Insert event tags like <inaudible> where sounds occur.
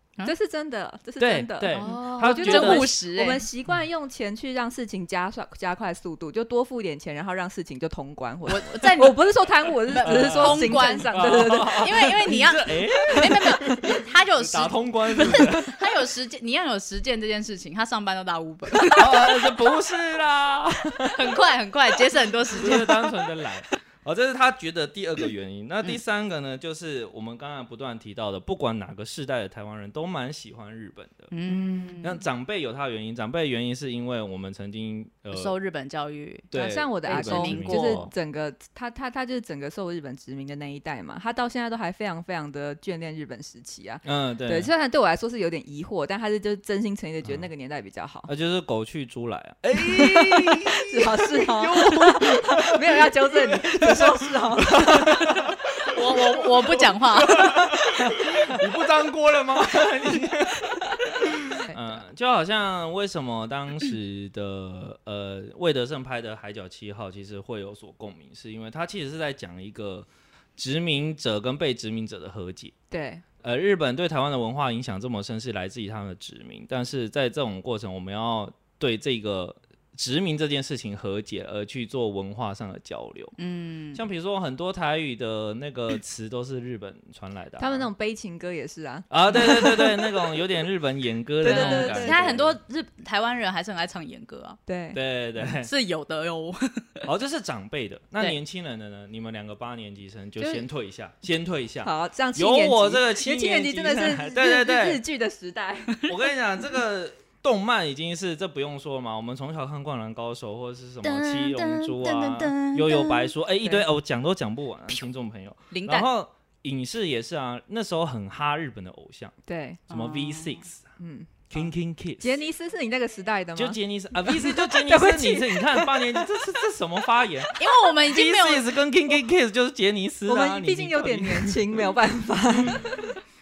啊这是真的，这是对真的。对哦他觉觉得务实欸，我们习惯用钱去让事情加速加快速度，就多付一点钱，然后让事情就通关。或者我在你 <laughs> 我不是说贪污，我是呃只是说通行关政上，对对对，因为因为 <laughs> 你要这哎，没没没，他就有实打通关是不是？他有实践，你要有实践这件事情，他上班都打五本，哦这不是啦。 <laughs> 很快很快，节省很多时只间。是单纯的懒。 <laughs> 嗯哦，这是他觉得第二个原因。那第三个呢，就是我们刚才不断提到的，不管哪个世代的台湾人都蛮喜欢日本的。嗯那长辈有他的原因，长辈的原因是因为我们曾经呃，受嗯日本教育， <laughs> 对，啊像我的被阿日本殖公，民就是过整个他他他就是整个受日本殖民的那一代嘛，他到现在都还非常非常的眷恋日本时期啊。嗯，对，对，虽然对我来说是有点疑惑，但他是就是真心诚意的觉得嗯那个年代比较好，那就是狗去猪来啊。哎，是好是好， <laughs> 没有要纠正你，只说是 <laughs> 好。我我我不讲话，你 <laughs> 不粘锅 <laughs> 了吗？你啊嗯，就好像为什么当时 <laughs> 的呃魏德胜拍的《海角七号》其实会有所共鸣，是因为他其实是在讲一个殖民者跟被殖民者的和解。对，呃，日本对台湾的文化影响这么深，是来自于他们的殖民。但是在这种过程，我们要对这个殖民这件事情和解，而去做文化上的交流。嗯，像比如说，很多台语的那个词都是日本传来的啊、他们那种悲情歌也是啊，啊，对对对对，那种有点日本演歌的对那种对感觉。对其他很多日台湾人还是很爱唱演歌啊，对，对对 <laughs> 对，是有的 <laughs> 哟。哦，这是长辈的。那对年轻人的呢？你们两个八年级生就就是先退一下，先退一下。好，这样七有年我级这个因七为七年级真的是生日对对对，日日剧的时代，我跟你讲，这个动漫已经是这不用说嘛，我们从小看《灌篮高手》或者是什么《七龙珠》啊，《悠悠白书》哎，一堆对哦，讲都讲不完啊，听众朋友。林然丹，后影视也是啊，那时候很哈日本的偶像，对，什么哦 V Six、嗯， King King Kids。杰尼斯是你那个时代的吗？就杰尼斯啊，V <laughs> C 就杰尼对不斯，起你是你看八年级，这是这什么发 <laughs> 言因为我们已经？V 没有 C 跟 King King Kids 就是杰尼斯啊我们你毕竟有点你到底 <laughs> 年轻，没有办法。